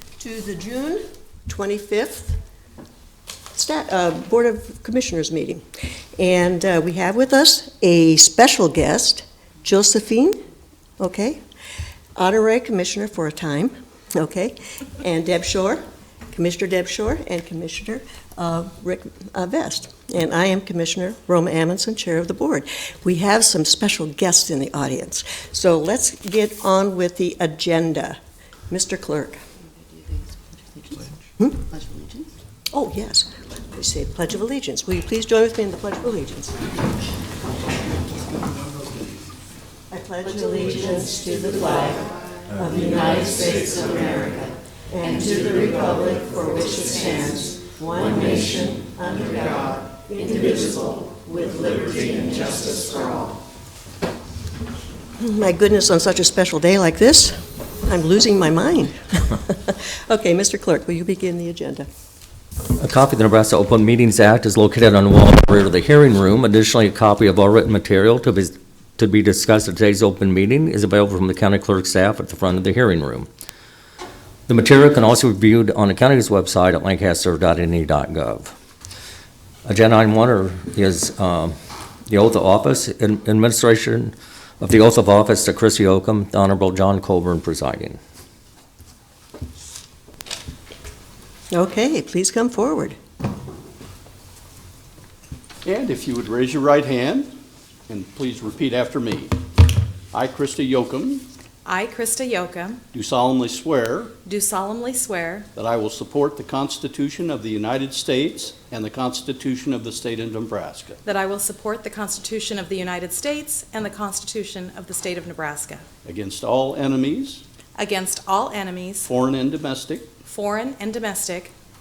to the June 25th sta- uh, Board of Commissioners meeting. And uh, we have with us a special guest, Josephine, okay? Honorary Commissioner for a time, okay? And Deb Shore, Commissioner Deb Shore, and Commissioner uh, Rick uh, Vest. And I am Commissioner Roma Amundson, Chair of the Board. We have some special guests in the audience. So let's get on with the agenda. Mr. Clerk. Hmm? Pledge allegiance. Oh, yes. We say Pledge of Allegiance. Will you please join with me in the Pledge of Allegiance? I pledge allegiance to the flag of the United States of America and to the republic for which it stands, one nation, under God, indivisible, with liberty and justice for all. Hmm, My goodness, on such a special day like this, I'm losing my mind. Okay, Mr. Clerk, will you begin the agenda? A copy of the Nebraska Open Meetings Act is located on the wall in the rear of the hearing room. Additionally, a copy of all written material to be, to be discussed at today's open meeting is available from the county clerk staff at the front of the hearing room. The material can also be viewed on the county's website at lancaster.ne.gov. E Agenda item one are- is um, the oath of office, and administration of the oath of office to Chrissy Oakham, the Honorable John Colburn presiding. Okay, please come forward. And if you would raise your right hand, and please repeat after me. I, Krista Yocum, I, Krista Yocum, do solemnly swear do solemnly swear that I will support the Constitution of the United States and the Constitution of the State of Nebraska, that I will support the Constitution of the United States and the Constitution of the State of Nebraska against all enemies, against all enemies, foreign and domestic, foreign and domestic,